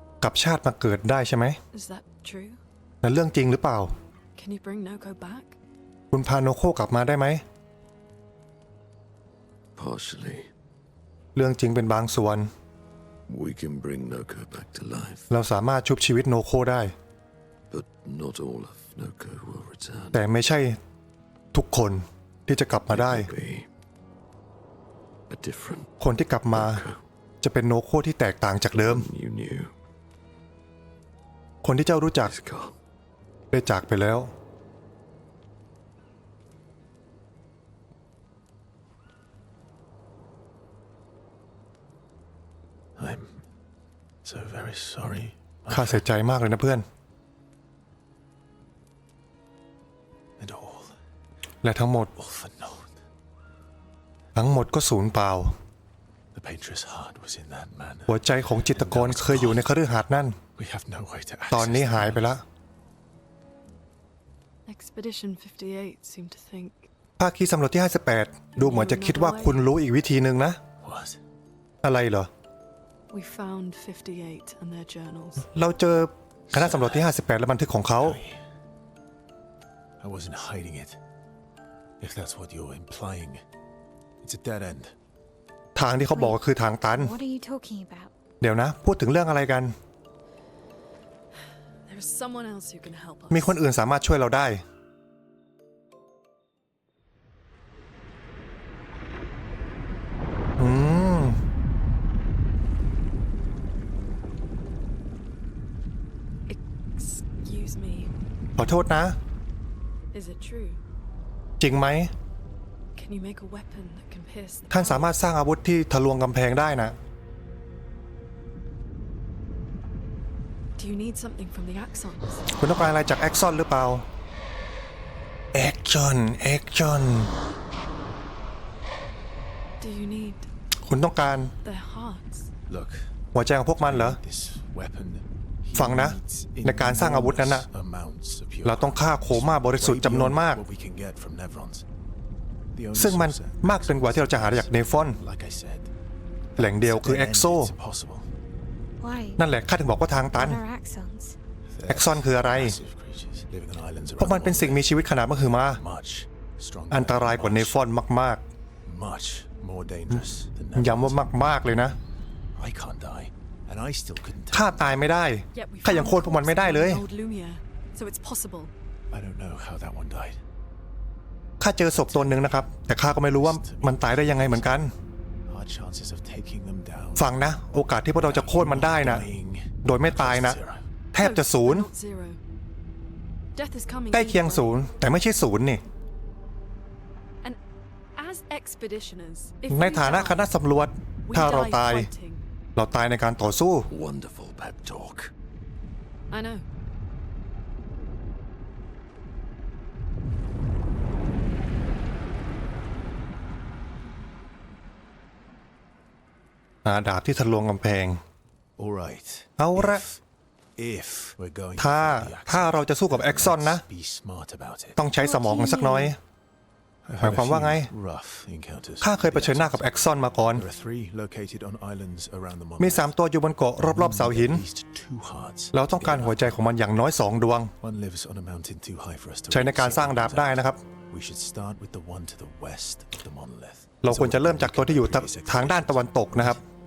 กับชาติมาเกิดได้ใช่ไหม Is that true? นั่นเรื่องจริงหรือเปล่า Can you bring Noko back? คุณพาโนโคกลับมาได้ไหม Partially. เรื่องจริงเป็นบางส่วน We can bring Noko back to life, เราสามารถชุบชีวิตโนโคได้ but not all of Noko will return. แต่ไม่ใช่ทุกคนที่จะกลับมาได้ Be a different คนที่กลับมา Noko จะเป็นโนโคที่แตกต่างจากเดิม you knew คนที่เจ้ารู้จัก is gone. ได้จากไปแล้ว I'm so very sorry. my ข้าเสียใจมากเลยนะเพื่อน And all, และทั้งหมด all for naught. ทั้งหมดก็สูญเปล่า The painter's heart was in that man. หัวใจของจิตรกรเคยอยู่ในคฤหาสน์นั่น We have no way to ตอน access นี้ the หายไป knowledge. ละ Expedition 58 seemed to think ภาคีสำรวจที่ 58 ดูเหมือนจะคิดว่าคุณรู้อีกวิธีหนึ่งนะ What? อะไรเหรอ we found 58 and their journals. เราเจอคณะสำรวจที่ 58 และบันทึกของเขา I wasn't hiding it. If that's what you're implying, it's a dead end. ทางที่เขาบอกก็คือทางตัน What are you talking about? เดี๋ยวนะ พูดถึงเรื่องอะไรกัน There is someone else who can help us. มีคนอื่นสามารถช่วยเราได้ อืม Excuse me. ขอโทษนะ Is it true? จริงไหม ท่านสามารถสร้างอาวุธที่ทะลวงกำแพงได้นะ Do you need something from the axons? คุณต้องการอะไรจากแอคซอนหรือเปล่า แอคชอนแอคชอน Do you need คุณต้องการ their hearts? Look, หัวใจของพวกมันเหรอ this weapon. ฟังนะ ในการสร้างอาวุธนั้นน่ะ amounts of pure เราต้องฆ่าโคม่าบริสุทธิ์จำนวนมาก ซึ่งมัน source, มากเกินกว่าที่เราจะหาได้จากเนฟอน like I said, แหล่งเดียวคือ dead เอ็ end, กโซ it's impossible. Why? นั่นแหละข้าถึงบอกว่าทางตัน What are axons? แอ็กซอนคืออะไร Massive creatures living on islands พวก around มัน the เป็นสิ่ง world. มีชีวิตขนาดมหึมา much stronger, อันตรายกว่าเน much, ฟอนมาก much more dangerous than ๆย้ำว่า Nevrons. มาก ๆ เลยนะ I can't die, and I still couldn't. ข้าตายไม่ได้ Yet we ข้ายัง found โค่นพวกมันไม่ได้เลย an old Lumiere, so it's possible. I don't know how that one died. ข้าเจอศพตัวหนึ่งนะครับ แต่ข้าก็ไม่รู้ว่ามันตายได้ยังไงเหมือนกัน Our chances of taking them down. ฟังนะ โอกาสที่พวกเราจะโค่นมันได้นะ dying โดยไม่ตายนะ zero. แทบจะศูนย์ Close, but not zero. Death is coming ใกล้เคียง either ศูน way. ย์แต่ไม่ใช่ศูนย์นี่ And as expeditioners, if ใน we ฐานะ die, คณะสำรวจ we ถ้าเรา die ตาย fighting. เราตายในการต่อสู้ Wonderful pep talk. I know. หาดาบที่ทะลวงกำแพง All right. เอาละ If we're going ถ้า to fight the ถ้า Axon, เราจะสู้กับแอ็กซอนนะ let's be smart about it. ต้องใช้สมองกันสักน้อย I've หมาย had ความ a ว่าไง few rough encounters ข้าเคย with เผ the ชิญหน้ากับ Axons. แอ็กซอนมาก่อน There are three located on islands around the มี monolith. 3ตัวอยู่บนเกาะรอบๆเสาหิน At least two hearts. เราต้องการหัวใจของมันอย่างน้อย2ดวง One lives on a mountain too high for us to ใช้ใน reach, การ so สร้างดาบได้นะครับ We should start with the one to the west of the monolith. เราควรจะเริ่ม So we จาก can ตัวที่อยู่ previous ทางด้านตะวันตกนะครับ